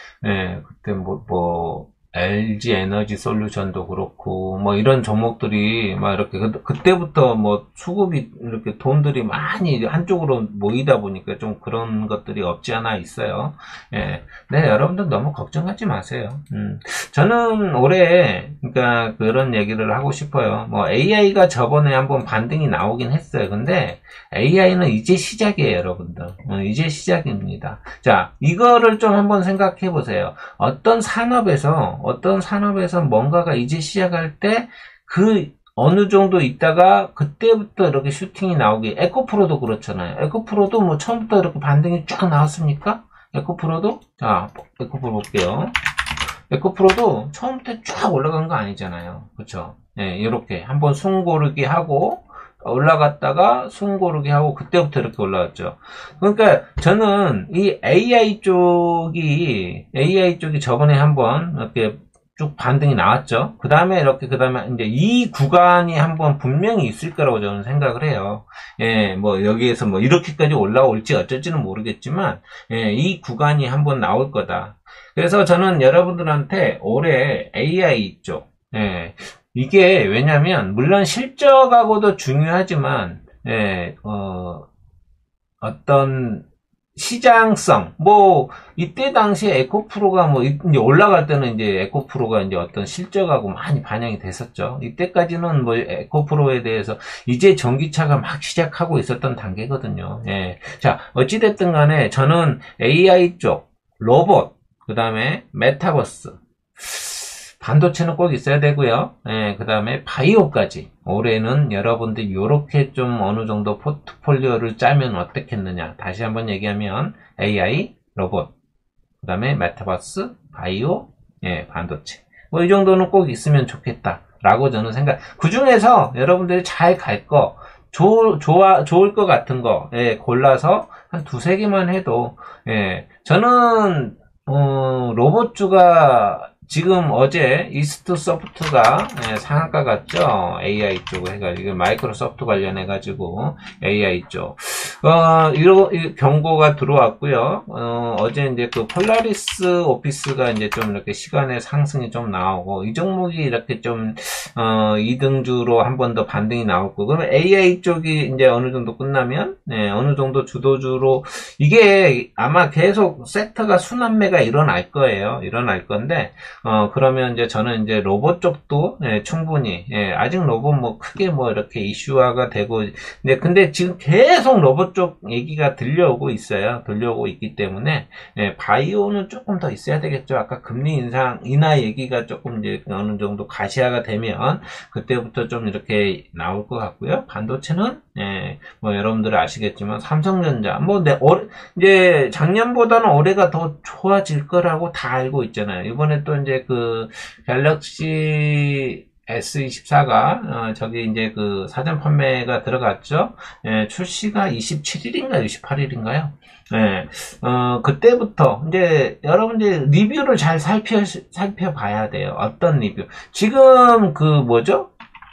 예, 그때 뭐, 뭐 LG 에너지 솔루션도 그렇고 뭐 이런 종목들이 막 이렇게 그, 때부터뭐 수급이 이렇게 돈들이 많이 한쪽으로 모이다 보니까 좀 그런 것들이 없지 않아 있어요. 예. 네, 여러분들 너무 걱정하지 마세요. 음. 저는 올해 그러니까 그런 얘기를 하고 싶어요. 뭐 AI가 저번에 한번 반등이 나오긴 했어요. 근데 AI는 이제 시작이에요, 여러분들. 어, 이제 시작입니다. 자, 이거를 좀 한번 생각해 보세요. 어떤 산업에서 어떤 산업에서 뭔가가 이제 시작할 때 그 어느 정도 있다가 그때부터 이렇게 슈팅이 나오기 에코프로도 그렇잖아요. 에코프로도 뭐 처음부터 이렇게 반등이 쫙 나왔습니까? 에코프로도 자 에코프로 볼게요. 에코프로도 처음부터 쫙 올라간 거 아니잖아요. 그렇죠? 예, 이렇게 한번 숨 고르기 하고 올라갔다가 숨 고르기 하고 그때부터 이렇게 올라왔죠. 그러니까 저는 이 AI 쪽이 AI 쪽이 저번에 한번 이렇게 쭉 반등이 나왔죠. 그 다음에 이렇게 그 다음에 이제 이 구간이 한번 분명히 있을 거라고 저는 생각을 해요. 예, 뭐 여기에서 뭐 이렇게까지 올라올지 어쩔지는 모르겠지만 예, 이 구간이 한번 나올 거다. 그래서 저는 여러분들한테 올해 AI 쪽 예, 이게 왜냐면 물론 실적하고도 중요하지만 예, 어, 어떤 시장성 뭐 이때 당시에 에코프로가 뭐 이제 올라갈 때는 이제 에코프로가 이제 어떤 실적하고 많이 반영이 됐었죠. 이때까지는 뭐 에코프로에 대해서 이제 전기차가 막 시작하고 있었던 단계거든요. 예. 자 어찌 됐든 간에 저는 AI 쪽 로봇 그다음에 메타버스 반도체는 꼭 있어야 되고요. 예, 그 다음에 바이오까지. 올해는 여러분들 이렇게 좀 어느 정도 포트폴리오를 짜면 어떻겠느냐. 다시 한번 얘기하면 AI, 로봇, 그 다음에 메타버스, 바이오, 예, 반도체. 뭐 이 정도는 꼭 있으면 좋겠다. 라고 저는 생각. 그 중에서 여러분들이 잘 갈 거, 좋, 좋아, 좋을 것 같은 거, 예, 골라서 한 두세 개만 해도, 예, 저는, 어, 로봇주가 지금 어제 이스트 소프트가 예, 상한가 갔죠. AI 쪽 해가지고 마이크로소프트 관련해 가지고 AI 쪽 어, 이러 경고가 들어왔고요. 어, 제 이제 그 폴라리스 오피스가 이제 좀 이렇게 시간의 상승이 좀 나오고 이 종목이 이렇게 좀 어, 2등주로 한 번 더 반등이 나올 거고 그러면 AI 쪽이 이제 어느 정도 끝나면 네, 어느 정도 주도주로 이게 아마 계속 섹터가 순환매가 일어날 거예요. 일어날 건데 어, 그러면 이제 저는 이제 로봇 쪽도 예, 충분히 예, 아직 로봇 뭐 크게 뭐 이렇게 이슈화가 되고 네, 근데 지금 계속 로봇 쪽 얘기가 들려오고 있어요. 들려오고 있기 때문에 예, 바이오는 조금 더 있어야 되겠죠. 아까 금리 인상 인하 얘기가 조금 이제 어느 정도 가시화가 되면 그때부터 좀 이렇게 나올 것 같고요. 반도체는 예, 뭐 여러분들 아시겠지만 삼성전자 뭐 내, 올, 이제 작년보다는 올해가 더 좋아질 거라고 다 알고 있잖아요. 이번에 또 이제 그 갤럭시 S24가 어, 저기 이제 그 사전 판매가 들어갔죠. 예, 출시가 27일인가 28일인가요? 예, 어, 그때부터 이제 여러분들 리뷰를 잘 살펴 살펴봐야 돼요. 어떤 리뷰? 지금 그 뭐죠?